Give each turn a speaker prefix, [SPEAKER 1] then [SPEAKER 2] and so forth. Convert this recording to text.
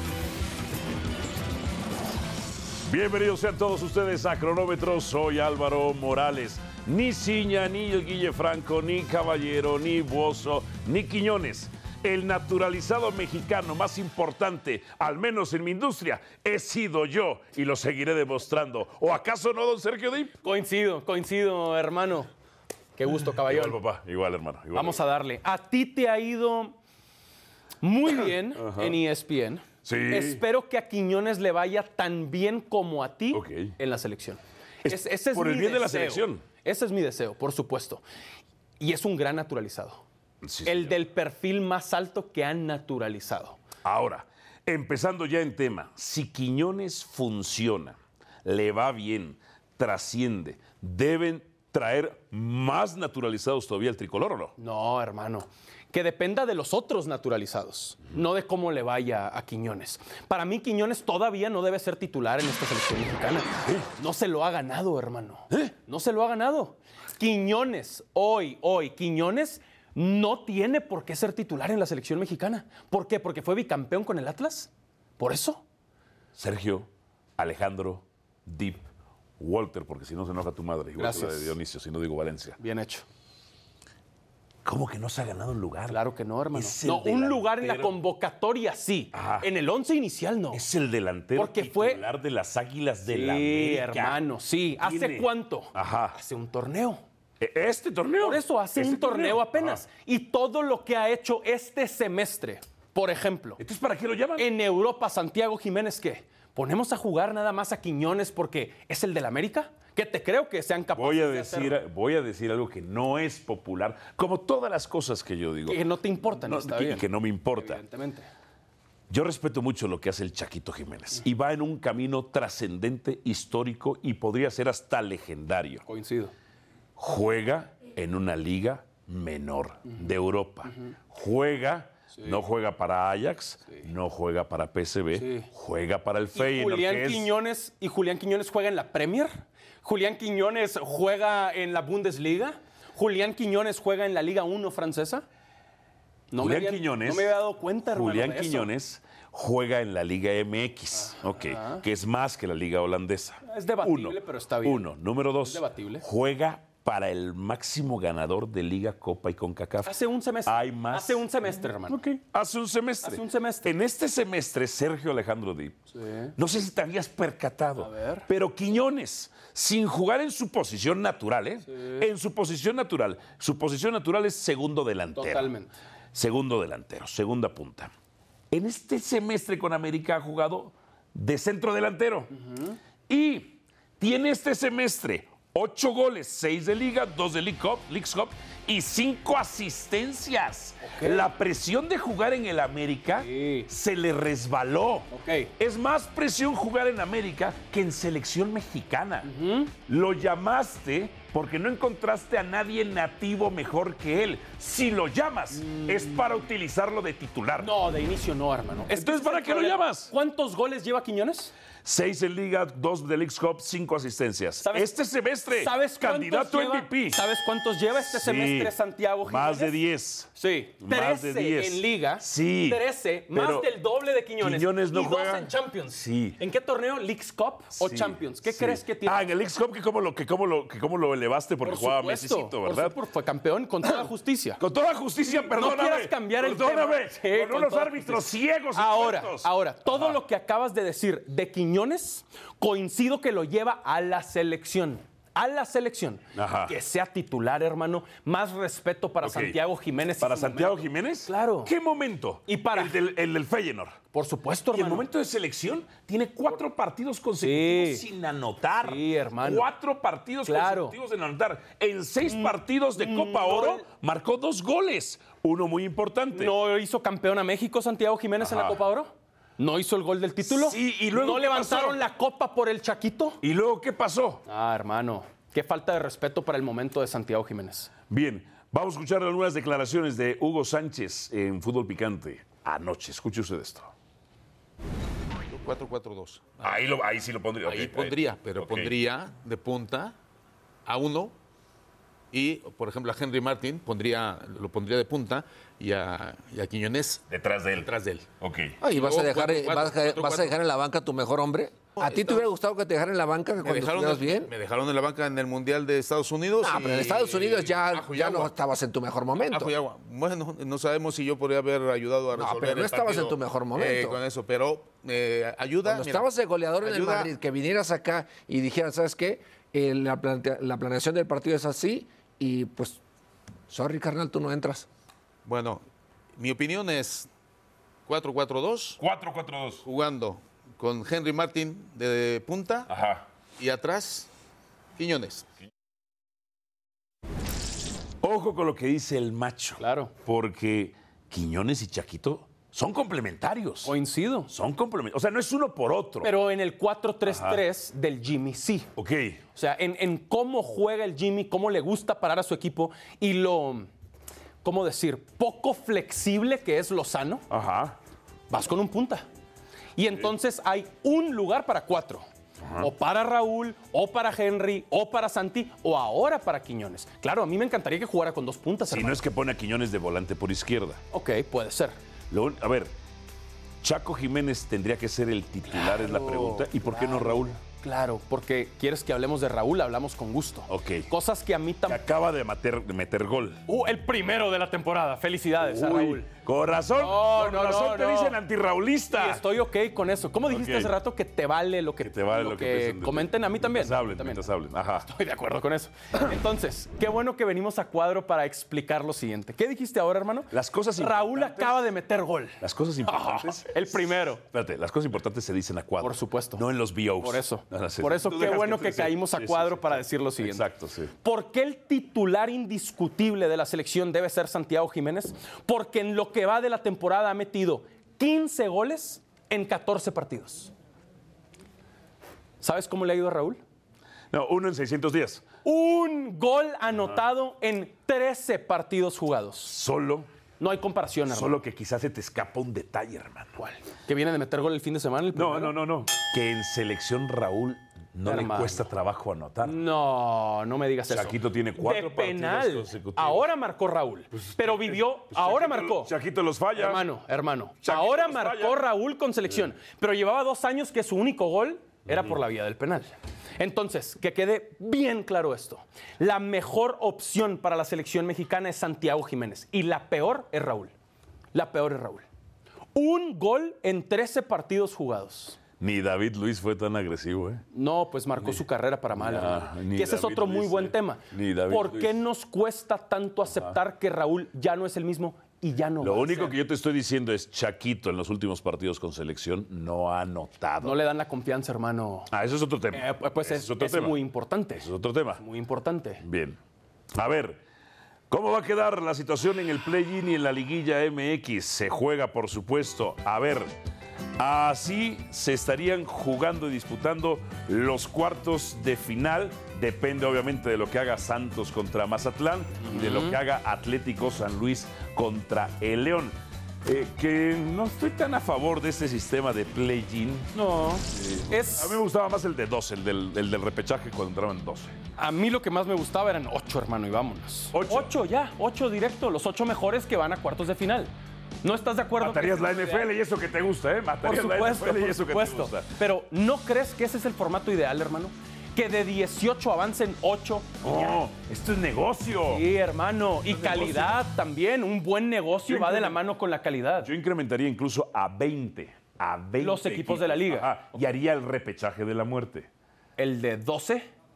[SPEAKER 1] Bienvenidos sean todos ustedes a Cronómetro. Soy Álvaro Morales. Ni Ciña, ni Guille Franco, ni Caballero, ni Bozo, ni Quiñones. El naturalizado mexicano más importante, al menos en mi industria, he sido yo y lo seguiré demostrando. ¿O acaso no, don Sergio Dip?
[SPEAKER 2] Coincido, coincido, hermano. Qué gusto, caballero.
[SPEAKER 1] Igual, papá, igual, hermano. Igual,
[SPEAKER 2] Vamos a darle. A ti te ha ido muy bien en E ESPN.
[SPEAKER 1] Sí.
[SPEAKER 2] Espero que a Quiñones le vaya tan bien como a ti
[SPEAKER 1] Ok.
[SPEAKER 2] en la selección.
[SPEAKER 1] Es-
[SPEAKER 2] Es- ese es
[SPEAKER 1] por
[SPEAKER 2] mi
[SPEAKER 1] el bien de la
[SPEAKER 2] deseo.
[SPEAKER 1] selección.
[SPEAKER 2] Ese es mi deseo, por supuesto. Y es un gran naturalizado.
[SPEAKER 1] Sí,
[SPEAKER 2] el
[SPEAKER 1] señor.
[SPEAKER 2] del perfil más alto que han naturalizado.
[SPEAKER 1] Ahora, empezando ya en tema, si Quiñones funciona, le va bien, trasciende, deben traer más naturalizados todavía el tricolor o no?
[SPEAKER 2] No, hermano. Que dependa de los otros naturalizados, no de cómo le vaya a Quiñones. Para mí, Quiñones todavía no debe ser titular en esta selección mexicana.
[SPEAKER 1] ¿Eh?
[SPEAKER 2] No se lo ha ganado, hermano. No se lo ha ganado. Quiñones, hoy, hoy, Quiñones no tiene por qué ser titular en la selección mexicana. ¿Por qué? Porque fue bicampeón con el Atlas. Por eso.
[SPEAKER 1] Sergio, Alejandro, Deep, Walter, porque si no se enoja tu madre, igual que la
[SPEAKER 2] Gracias.
[SPEAKER 1] de Dionisio, si no digo Valencia.
[SPEAKER 2] Bien hecho.
[SPEAKER 1] ¿Cómo que no se ha ganado un lugar?
[SPEAKER 2] Claro que no, hermano.
[SPEAKER 1] Es el
[SPEAKER 2] No, un lugar en la
[SPEAKER 1] delantero-
[SPEAKER 2] convocatoria sí.
[SPEAKER 1] Ajá.
[SPEAKER 2] En el once inicial no.
[SPEAKER 1] Es el delantero
[SPEAKER 2] Porque fue-
[SPEAKER 1] titular de las Águilas de la
[SPEAKER 2] Sí, hermano, sí. ¿Hace cuánto?
[SPEAKER 1] Ajá.
[SPEAKER 2] Hace un torneo.
[SPEAKER 1] E- Este torneo.
[SPEAKER 2] Por eso hace
[SPEAKER 1] Este
[SPEAKER 2] un torneo, apenas.
[SPEAKER 1] Ajá.
[SPEAKER 2] Y todo lo que ha hecho este semestre, por ejemplo,
[SPEAKER 1] Entonces, ¿para qué lo llaman?
[SPEAKER 2] en Europa, Santiago Jiménez, ¿qué? ¿Ponemos a jugar nada más a Quiñones porque es el del América? Que te creo que sean capaces
[SPEAKER 1] Voy a,
[SPEAKER 2] de hacerlo.
[SPEAKER 1] decir, voy a decir algo que no es popular, como todas las cosas que yo digo.
[SPEAKER 2] Que no te importan, está
[SPEAKER 1] que-
[SPEAKER 2] bien.
[SPEAKER 1] que no me importa.
[SPEAKER 2] Evidentemente.
[SPEAKER 1] Yo respeto mucho lo que hace el Chaquito Jiménez y va en un camino trascendente, histórico y podría ser hasta legendario.
[SPEAKER 2] Coincido.
[SPEAKER 1] Juega en una liga menor de Europa. Juega, no juega para Ajax, no juega para PSV,
[SPEAKER 2] Sí.
[SPEAKER 1] juega para el
[SPEAKER 2] Y
[SPEAKER 1] Feyenoord.
[SPEAKER 2] Julián
[SPEAKER 1] que es-
[SPEAKER 2] Quiñones y Julián Quiñones juega en la Premier. Julián Quiñones juega en la Bundesliga. Julián Quiñones juega en la Liga 1 francesa. No
[SPEAKER 1] Julián
[SPEAKER 2] me había,
[SPEAKER 1] Quiñones.
[SPEAKER 2] No me había dado cuenta, hermano,
[SPEAKER 1] Julián
[SPEAKER 2] de eso.
[SPEAKER 1] Quiñones juega en la Liga MX, ok, que es más que la Liga holandesa.
[SPEAKER 2] Es debatible, pero está bien.
[SPEAKER 1] Uno. Número dos.
[SPEAKER 2] Es debatible.
[SPEAKER 1] Juega para el máximo ganador de Liga, Copa y CONCACAF.
[SPEAKER 2] Hace un semestre.
[SPEAKER 1] Hay más.
[SPEAKER 2] Hace un semestre, hermano.
[SPEAKER 1] Ok, Hace un semestre.
[SPEAKER 2] Hace un semestre.
[SPEAKER 1] En este semestre, Sergio Alejandro Dip, no sé si te habías percatado,
[SPEAKER 2] ver.
[SPEAKER 1] pero Quiñones, sin jugar en su posición natural, ¿eh? En su posición natural. Su posición natural es segundo delantero.
[SPEAKER 2] Totalmente.
[SPEAKER 1] Segundo delantero, segunda punta. En este semestre con América ha jugado de centro delantero. Y tiene este semestre ocho goles, seis de liga, dos de League Cup, Leagues Cup y cinco asistencias. La presión de jugar en el América
[SPEAKER 2] Sí.
[SPEAKER 1] se le resbaló.
[SPEAKER 2] Ok.
[SPEAKER 1] Es más presión jugar en América que en selección mexicana. Lo llamaste porque no encontraste a nadie nativo mejor que él. Si lo llamas, es para utilizarlo de titular.
[SPEAKER 2] Mm. No, de inicio no, hermano. Es que
[SPEAKER 1] Entonces,
[SPEAKER 2] ese
[SPEAKER 1] ¿para
[SPEAKER 2] es el
[SPEAKER 1] qué lo
[SPEAKER 2] problema.
[SPEAKER 1] llamas?
[SPEAKER 2] ¿Cuántos goles lleva Quiñones?
[SPEAKER 1] Seis en Liga, dos de League Cup, cinco asistencias.
[SPEAKER 2] ¿Sabes-
[SPEAKER 1] este semestre,
[SPEAKER 2] ¿Sabes cuántos
[SPEAKER 1] candidato
[SPEAKER 2] lleva-
[SPEAKER 1] MVP.
[SPEAKER 2] ¿Sabes cuántos lleva este
[SPEAKER 1] Sí,
[SPEAKER 2] semestre Santiago Jiménez?
[SPEAKER 1] Más de 10.
[SPEAKER 2] Sí, 13
[SPEAKER 1] Más de 10.
[SPEAKER 2] en Liga.
[SPEAKER 1] Sí,
[SPEAKER 2] 13, más
[SPEAKER 1] pero
[SPEAKER 2] del doble de Quiñones.
[SPEAKER 1] Quiñones no
[SPEAKER 2] y
[SPEAKER 1] juega.
[SPEAKER 2] dos en Champions.
[SPEAKER 1] Sí.
[SPEAKER 2] ¿En qué torneo? ¿Leagues Cup o
[SPEAKER 1] Sí,
[SPEAKER 2] Champions? ¿Qué
[SPEAKER 1] sí.
[SPEAKER 2] crees que tiene?
[SPEAKER 1] Ah, en el League Cup, que cómo lo, que cómo lo, que cómo lo elevaste porque
[SPEAKER 2] Por
[SPEAKER 1] jugaba
[SPEAKER 2] supuesto,
[SPEAKER 1] Messicito,
[SPEAKER 2] por
[SPEAKER 1] ¿verdad?
[SPEAKER 2] supuesto, fue campeón con toda justicia.
[SPEAKER 1] Con toda justicia, perdóname.
[SPEAKER 2] quieras cambiar el
[SPEAKER 1] perdóname,
[SPEAKER 2] tema. Sí,
[SPEAKER 1] con,
[SPEAKER 2] con
[SPEAKER 1] unos
[SPEAKER 2] toda
[SPEAKER 1] árbitros
[SPEAKER 2] justicia.
[SPEAKER 1] ciegos y
[SPEAKER 2] Ahora,
[SPEAKER 1] tuertos.
[SPEAKER 2] ahora, todo
[SPEAKER 1] Ajá.
[SPEAKER 2] lo que acabas de decir de Quiñones, coincido que lo lleva a la selección. a la selección
[SPEAKER 1] Ajá.
[SPEAKER 2] que sea titular, hermano. Más respeto para
[SPEAKER 1] Ok.
[SPEAKER 2] Santiago Jiménez. y
[SPEAKER 1] ¿Para
[SPEAKER 2] su
[SPEAKER 1] Santiago
[SPEAKER 2] momento.
[SPEAKER 1] Jiménez?
[SPEAKER 2] Claro.
[SPEAKER 1] ¿Qué momento?
[SPEAKER 2] Y para-
[SPEAKER 1] El del, el del Feyenoord.
[SPEAKER 2] Por supuesto,
[SPEAKER 1] Y el
[SPEAKER 2] hermano.
[SPEAKER 1] momento de selección tiene cuatro partidos consecutivos
[SPEAKER 2] Sí.
[SPEAKER 1] sin anotar.
[SPEAKER 2] Sí, hermano.
[SPEAKER 1] Cuatro partidos
[SPEAKER 2] Claro. Mm,
[SPEAKER 1] consecutivos sin anotar. En seis partidos de Copa Oro marcó dos goles. Uno muy importante.
[SPEAKER 2] ¿No hizo campeón a México Santiago Jiménez en
[SPEAKER 1] Ajá.
[SPEAKER 2] la Copa Oro? ¿No hizo el gol del título?
[SPEAKER 1] Sí, y luego,
[SPEAKER 2] ¿No
[SPEAKER 1] ¿qué pasó?
[SPEAKER 2] levantaron la copa por el Chaquito?
[SPEAKER 1] ¿Y luego qué pasó?
[SPEAKER 2] Ah, hermano, qué falta de respeto para el momento de Santiago Jiménez.
[SPEAKER 1] Bien, vamos a escuchar algunas declaraciones de Hugo Sánchez en Fútbol Picante anoche. Escuche usted esto.
[SPEAKER 3] 4-4-2.
[SPEAKER 1] Ahí, lo, ahí sí lo pondría.
[SPEAKER 3] Ahí
[SPEAKER 1] ok,
[SPEAKER 3] pondría, pero
[SPEAKER 1] ok.
[SPEAKER 3] pondría de punta a uno y, por ejemplo, a Henry Martin pondría, lo pondría de punta y a, y a Quiñones
[SPEAKER 1] Detrás de él.
[SPEAKER 3] detrás de él.
[SPEAKER 1] Ok.
[SPEAKER 4] Ah, ¿Y vas a,
[SPEAKER 3] Luego, cuatro,
[SPEAKER 4] dejar,
[SPEAKER 3] cuatro,
[SPEAKER 4] vas, a,
[SPEAKER 3] cuatro,
[SPEAKER 4] vas a
[SPEAKER 3] cuatro.
[SPEAKER 4] dejar en la banca a tu mejor hombre? ¿A ti te hubiera gustado que te dejaran en la banca
[SPEAKER 3] Me
[SPEAKER 4] cuando
[SPEAKER 3] dejaron,
[SPEAKER 4] estuvieras
[SPEAKER 3] de-
[SPEAKER 4] bien?
[SPEAKER 3] me dejaron en la banca en el Mundial de Estados Unidos.
[SPEAKER 4] Ah,
[SPEAKER 3] y-
[SPEAKER 4] pero en Estados Unidos
[SPEAKER 3] a
[SPEAKER 4] ya, ya
[SPEAKER 3] Cuyagua.
[SPEAKER 4] no estabas en tu mejor
[SPEAKER 3] Ah,
[SPEAKER 4] momento.
[SPEAKER 3] Cuyagua. Bueno, no sabemos si yo podría haber ayudado a
[SPEAKER 4] No,
[SPEAKER 3] resolver
[SPEAKER 4] pero no
[SPEAKER 3] el
[SPEAKER 4] estabas
[SPEAKER 3] partido,
[SPEAKER 4] en tu mejor
[SPEAKER 3] eh,
[SPEAKER 4] momento.
[SPEAKER 3] con eso, pero eh, ayuda.
[SPEAKER 4] Cuando
[SPEAKER 3] mira,
[SPEAKER 4] estabas de goleador en el
[SPEAKER 3] ayuda-
[SPEAKER 4] Madrid, que vinieras acá y dijeras, ¿sabes qué? Eh, la, plantea- la planeación del partido es así y pues, sorry, carnal, tú no entras.
[SPEAKER 3] Bueno, mi opinión es 4-4-2,
[SPEAKER 1] 4-4-2.
[SPEAKER 3] jugando con Henry Martin de punta
[SPEAKER 1] Ajá.
[SPEAKER 3] y atrás Quiñones.
[SPEAKER 1] Ojo con lo que dice el macho.
[SPEAKER 2] Claro.
[SPEAKER 1] Porque Quiñones y Chaquito son complementarios.
[SPEAKER 2] Coincido.
[SPEAKER 1] Son complementarios. O sea, no es uno por otro.
[SPEAKER 2] Pero en el 4-3-3 del Jimmy sí.
[SPEAKER 1] Ok.
[SPEAKER 2] O sea, en, en cómo juega el Jimmy, cómo le gusta parar a su equipo y lo, ¿cómo decir? Poco flexible que es Lozano,
[SPEAKER 1] Ajá.
[SPEAKER 2] vas con un punta. Y entonces hay un lugar para cuatro. O para Raúl, o para Henry, o para Santi, o ahora para Quiñones. Claro, a mí me encantaría que jugara con dos puntas.
[SPEAKER 1] Si no
[SPEAKER 2] hermano.
[SPEAKER 1] es que pone a Quiñones de volante por izquierda.
[SPEAKER 2] Ok, puede ser.
[SPEAKER 1] Lo un- a ver, Chaco Jiménez tendría que ser el titular, es la pregunta. ¿Y por qué no Raúl?
[SPEAKER 2] Claro, porque quieres que hablemos de Raúl, hablamos con gusto.
[SPEAKER 1] Ok.
[SPEAKER 2] Cosas que a mí
[SPEAKER 1] Que
[SPEAKER 2] tampoco...
[SPEAKER 1] acaba de meter, de meter gol.
[SPEAKER 2] Uh, el primero de la temporada. Felicidades a Raúl.
[SPEAKER 1] Con razón,
[SPEAKER 2] No,
[SPEAKER 1] con
[SPEAKER 2] no,
[SPEAKER 1] razón
[SPEAKER 2] no,
[SPEAKER 1] te
[SPEAKER 2] no.
[SPEAKER 1] dicen antirraulista.
[SPEAKER 2] Y estoy ok con eso. ¿Cómo dijiste
[SPEAKER 1] Ok.
[SPEAKER 2] hace rato que te vale lo que,
[SPEAKER 1] Que te vale lo, que, piensen de-
[SPEAKER 2] comenten a mí también?
[SPEAKER 1] Mientras hablen,
[SPEAKER 2] También.
[SPEAKER 1] mientras hablen. Ajá.
[SPEAKER 2] Estoy de acuerdo con eso. Entonces, qué bueno que venimos a cuadro para explicar lo siguiente. ¿Qué dijiste ahora, hermano?
[SPEAKER 1] Las cosas
[SPEAKER 2] Raúl
[SPEAKER 1] importantes-
[SPEAKER 2] acaba de meter gol.
[SPEAKER 1] Las cosas importantes.
[SPEAKER 2] Ah, El primero.
[SPEAKER 1] Espérate, las cosas importantes se dicen a cuadro.
[SPEAKER 2] Por supuesto.
[SPEAKER 1] No en los BOs.
[SPEAKER 2] Por eso.
[SPEAKER 1] No, no, sí.
[SPEAKER 2] Por eso,
[SPEAKER 1] Tú
[SPEAKER 2] qué
[SPEAKER 1] dejas
[SPEAKER 2] bueno
[SPEAKER 1] te-
[SPEAKER 2] que
[SPEAKER 1] sí,
[SPEAKER 2] caímos a
[SPEAKER 1] sí, sí,
[SPEAKER 2] cuadro
[SPEAKER 1] sí,
[SPEAKER 2] para
[SPEAKER 1] sí.
[SPEAKER 2] decir lo siguiente.
[SPEAKER 1] Exacto, sí.
[SPEAKER 2] ¿Por qué el titular indiscutible de la selección debe ser Santiago Jiménez? Porque en lo que va de la temporada ha metido 15 goles en 14 partidos. ¿Sabes cómo le ha ido a Raúl?
[SPEAKER 1] No, uno en 600 días.
[SPEAKER 2] Un gol anotado en 13 partidos jugados.
[SPEAKER 1] Solo,
[SPEAKER 2] No hay comparación, hermano.
[SPEAKER 1] solo que quizás se te escapa un detalle, hermano.
[SPEAKER 2] ¿Cuál? ¿Que viene de meter gol el fin de semana? el
[SPEAKER 1] No,
[SPEAKER 2] primero?
[SPEAKER 1] no, no, no. Que en selección Raúl no le
[SPEAKER 2] Hermano.
[SPEAKER 1] cuesta trabajo anotar.
[SPEAKER 2] No, no me digas eso.
[SPEAKER 1] Chaquito tiene cuatro
[SPEAKER 2] de
[SPEAKER 1] partidos
[SPEAKER 2] penal.
[SPEAKER 1] consecutivos. Pues,
[SPEAKER 2] Ahora marcó Raúl, pero vivió, ahora marcó.
[SPEAKER 1] Chaquito los falla.
[SPEAKER 2] Hermano, hermano.
[SPEAKER 1] Chaquito
[SPEAKER 2] ahora
[SPEAKER 1] los
[SPEAKER 2] marcó
[SPEAKER 1] falla.
[SPEAKER 2] Raúl con selección, pero llevaba dos años que su único gol era por la vía del penal. Entonces, que quede bien claro esto. La mejor opción para la selección mexicana es Santiago Jiménez y la peor es Raúl. La peor es Raúl. Un gol en 13 partidos jugados.
[SPEAKER 1] Ni David Luis fue tan agresivo, ¿eh?
[SPEAKER 2] No, pues marcó su carrera para mal.
[SPEAKER 1] Nah,
[SPEAKER 2] hermano.
[SPEAKER 1] ni
[SPEAKER 2] que ese es
[SPEAKER 1] David
[SPEAKER 2] otro muy
[SPEAKER 1] Luis, eh.
[SPEAKER 2] buen tema.
[SPEAKER 1] Ni David
[SPEAKER 2] ¿Por qué
[SPEAKER 1] Luis.
[SPEAKER 2] nos cuesta tanto aceptar que Raúl ya no es el mismo y ya no
[SPEAKER 1] Lo
[SPEAKER 2] va a
[SPEAKER 1] único
[SPEAKER 2] ser?
[SPEAKER 1] que yo te estoy diciendo es Chaquito en los últimos partidos con selección no ha anotado.
[SPEAKER 2] No le dan la confianza, hermano.
[SPEAKER 1] Ah, eso es otro tema.
[SPEAKER 2] Eh, pues
[SPEAKER 1] Ese
[SPEAKER 2] es, es muy importante.
[SPEAKER 1] Ese es otro tema.
[SPEAKER 2] Muy importante.
[SPEAKER 1] Bien. A ver, ¿cómo va a quedar la situación en el play-in y en la liguilla MX? Se juega, por supuesto. A ver, así se estarían jugando y disputando los cuartos de final. Depende, obviamente, de lo que haga Santos contra Mazatlán y de lo que haga Atlético San Luis contra el León. Eh, que no estoy tan a favor de este sistema de play-in.
[SPEAKER 2] No.
[SPEAKER 1] A
[SPEAKER 2] Es,
[SPEAKER 1] mí me gustaba más el de 12, el del, el del repechaje cuando entraban 12.
[SPEAKER 2] a mí lo que más me gustaba eran ocho, hermano, y vámonos.
[SPEAKER 1] Ocho.
[SPEAKER 2] Ocho ya, ocho directo, los ocho mejores que van a cuartos de final. ¿No estás de acuerdo? que
[SPEAKER 1] Matarías
[SPEAKER 2] esa
[SPEAKER 1] la
[SPEAKER 2] es idea?
[SPEAKER 1] NFL y eso que te gusta, ¿eh?
[SPEAKER 2] Por
[SPEAKER 1] Matarías
[SPEAKER 2] supuesto,
[SPEAKER 1] la NFL y
[SPEAKER 2] por
[SPEAKER 1] eso
[SPEAKER 2] supuesto.
[SPEAKER 1] que te gusta.
[SPEAKER 2] Pero ¿no crees que ese es el formato ideal, hermano? Que de 18 avancen 8.
[SPEAKER 1] No, esto es negocio.
[SPEAKER 2] Sí, hermano. Y calidad también. Un buen negocio
[SPEAKER 1] Yo
[SPEAKER 2] va de
[SPEAKER 1] incluyo-
[SPEAKER 2] la mano con la calidad.
[SPEAKER 1] Yo incrementaría incluso a 20. A 20
[SPEAKER 2] Los equipos de la liga.
[SPEAKER 1] Ajá, y haría el repechaje de la muerte.
[SPEAKER 2] El de 12